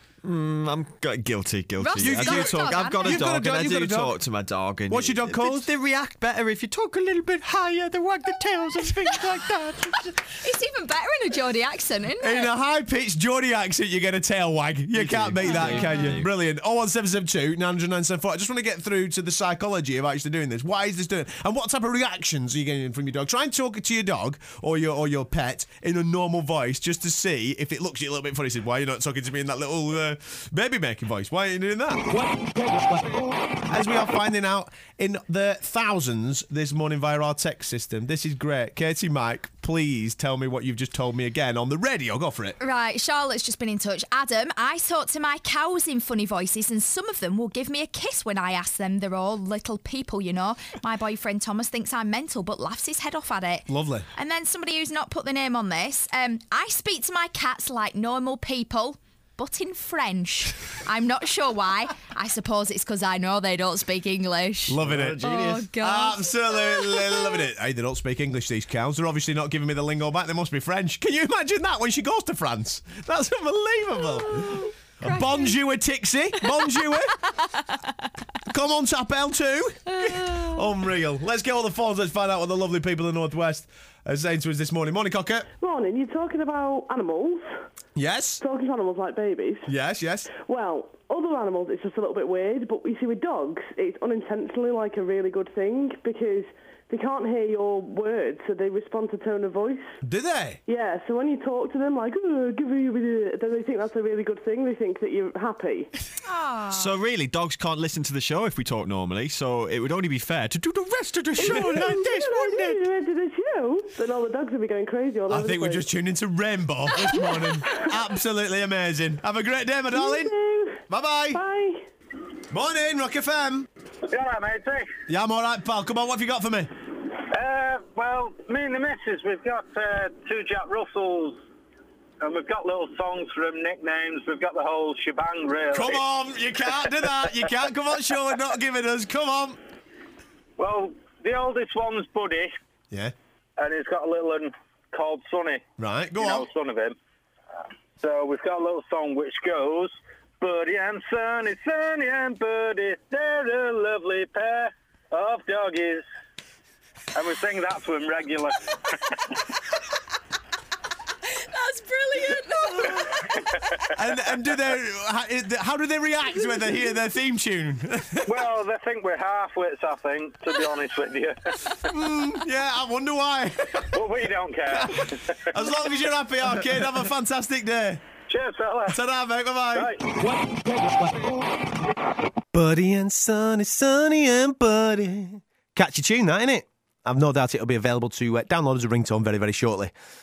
Mm, I'm gu- guilty, guilty. Ross, I you've got do a talk. dog, I've got a you? haven't You've got dog, a and dog, I do you've got a dog. talk to my dog. And What's your dog it- called? They react better if you talk a little bit higher. They wag their tails and things like that. It's even better in a Geordie accent, isn't it? In a high pitched Geordie accent, you get a tail wag. You, can't do. beat that, You can you? do. Brilliant. Oh, 01772 90974. I just want to get through to the psychology of actually doing this. Why is this doing? And what type of reactions are you getting from your dog? Try and talk to your dog or your or your pet in a normal voice just to see if it looks at you a little bit funny. Said, why are you not talking to me in that little uh, baby making voice? Why are you doing that? As we are finding out in the thousands this morning via our text system, this is great. Katie Mike, please tell me what you've just told me again on the radio. Go for it. Right, Charlotte's just been in touch. Adam, I talk to my cows in funny voices, and some of them will give me a kiss when I ask them. They're all little people, you know. My boyfriend Thomas thinks I'm mental, but laughs his head off at it. Lovely. And then somebody who's not put the name on this um, I speak to my cats like normal people. But in French. I'm not sure why. I suppose it's because I know they don't speak English. Loving it. Oh, God. Absolutely loving it. Hey, they don't speak English, these cows. They're obviously not giving me the lingo back. They must be French. Can you imagine that when she goes to France? That's unbelievable. Bonjour, Tixie. Bonjour. Come on, Tapel, too. Unreal. Let's get all the phones. Let's find out what the lovely people in the Northwest are saying to us this morning. Morning, Cocker. Morning, you're talking about animals, Yes. talking to animals like babies. Yes, yes. Well, other animals, it's just a little bit weird, but you see, with dogs, it's unintentionally like a really good thing because they can't hear your words, so they respond to tone of voice. Do they? Yeah, so when you talk to them, like, "Oh, give me, then they think that's a really good thing. They think that you're happy. So really, dogs can't listen to the show if we talk normally. So it would only be fair to do the rest of the show like this, wouldn't it? Then all the dogs will be going crazy all I over think the we've place. just tuned into Rainbow this morning. Absolutely amazing. Have a great day, my darling. Bye-bye. Bye. Morning, Rock FM. Yeah, all right, mate. eh? Yeah, I'm all right, pal. Come on, what have you got for me? Uh, well, me and the missus, we've got uh, two Jack Russells, and we've got little songs for 'em, nicknames. We've got the whole shebang, really. Come on, you can't do that. You can't come on show and not giving us. Come on. Well, the oldest one's Buddy, Yeah. and he's got a little one called Sonny. Right, go you on. know, son of him. So we've got a little song which goes, Buddy and Sonny, Sonny and Buddy, they're a lovely pair of doggies. And we sing that to him regular. That's brilliant. And and do they? how- How do they react when they hear their theme tune? well, they think we're half-wits, I think, to be honest with you. Hmm, yeah, I wonder why. but we don't care. As long as you're happy, our kid, have a fantastic day. Cheers, fella. Ta-da, mate. Bye-bye. Right. Buddy and Sonny, Sonny and Buddy. Catchy tune, that, innit? I've no doubt it'll be available to uh, download as a ringtone very, very shortly.